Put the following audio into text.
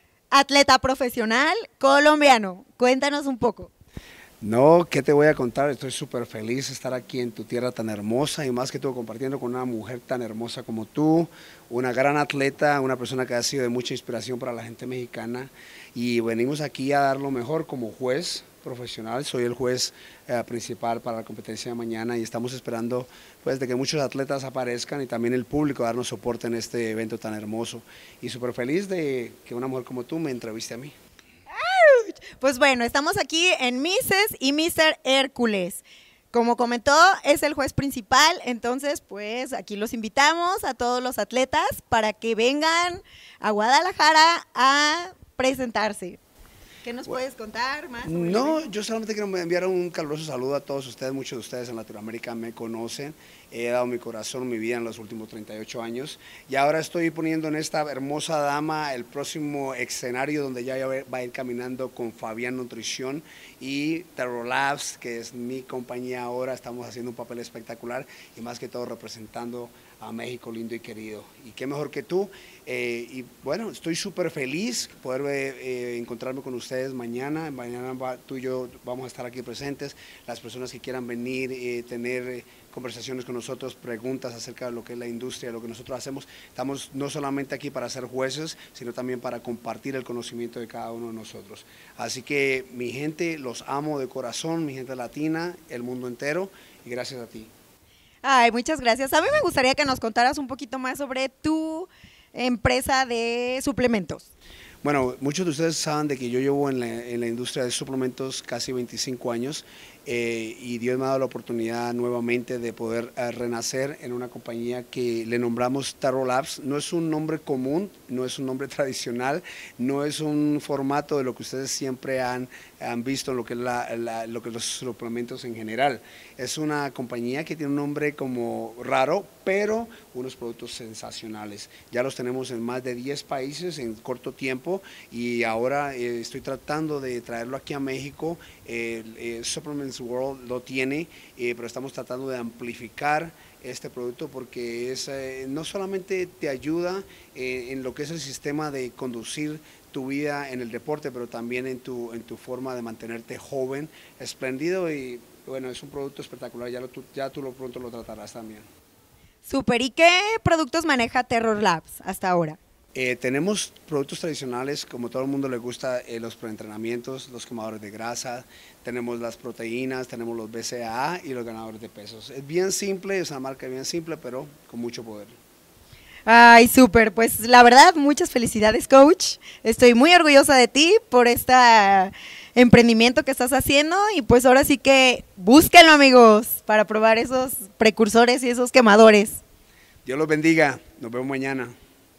atleta profesional colombiano. Cuéntanos un poco. No, ¿qué te voy a contar? Estoy súper feliz de estar aquí en tu tierra tan hermosa y más que todo compartiendo con una mujer tan hermosa como tú, una gran atleta, una persona que ha sido de mucha inspiración para la gente mexicana y venimos aquí a dar lo mejor como juez profesional, soy el juez eh, principal para la competencia de mañana y estamos esperando pues de que muchos atletas aparezcan y también el público darnos soporte en este evento tan hermoso y súper feliz de que una mujer como tú me entreviste a mí. Pues bueno, estamos aquí en Mrs. y Mr. Hércules. Como comentó, es el juez principal, entonces pues aquí los invitamos a todos los atletas para que vengan a Guadalajara a presentarse. ¿Qué nos puedes contar más? No, yo solamente quiero enviar un caluroso saludo a todos ustedes. Muchos de ustedes en Latinoamérica me conocen. He dado mi corazón, mi vida en los últimos 38 años. Y ahora estoy poniendo en esta hermosa dama el próximo escenario donde ya va a ir caminando con Fabián Nutrición y Terror Labs, que es mi compañía ahora. Estamos haciendo un papel espectacular y más que todo representando a México lindo y querido. Y qué mejor que tú. Eh, y bueno, estoy súper feliz poder eh, encontrarme con ustedes mañana. Mañana tú y yo vamos a estar aquí presentes. Las personas que quieran venir, eh, tener conversaciones con nosotros, preguntas acerca de lo que es la industria, lo que nosotros hacemos. Estamos no solamente aquí para ser jueces, sino también para compartir el conocimiento de cada uno de nosotros. Así que mi gente, los amo de corazón, mi gente latina, el mundo entero, y gracias a ti. Ay, muchas gracias. A mí me gustaría que nos contaras un poquito más sobre tu empresa de suplementos. Bueno, muchos de ustedes saben de que yo llevo en la, industria de suplementos casi 25 años eh, y Dios me ha dado la oportunidad nuevamente de poder eh, renacer en una compañía que le nombramos Taro Labs. No es un nombre común, no es un nombre tradicional, no es un formato de lo que ustedes siempre han, han visto en lo que, es la, lo que los suplementos en general. Es una compañía que tiene un nombre como raro, pero unos productos sensacionales. Ya los tenemos en más de 10 países en corto tiempo y ahora eh, estoy tratando de traerlo aquí a México. Eh, Supplements World lo tiene, eh, pero estamos tratando de amplificar este producto porque es, no solamente te ayuda en lo que es el sistema de conducir tu vida en el deporte, pero también en tu, en tu forma de mantenerte joven, espléndido y bueno, es un producto espectacular, ya, lo, ya tú lo pronto lo tratarás también. Super, ¿y qué productos maneja Terror Labs hasta ahora? Eh, tenemos productos tradicionales, como todo el mundo le gusta, eh, los preentrenamientos, los quemadores de grasa, tenemos las proteínas, tenemos los BCAA y los ganadores de pesos. Es bien simple, es una marca bien simple, pero con mucho poder. Ay, súper, pues la verdad, muchas felicidades, coach. Estoy muy orgullosa de ti por este emprendimiento que estás haciendo y pues ahora sí que búsquenlo, amigos, para probar esos precursores y esos quemadores. Dios los bendiga, nos vemos mañana.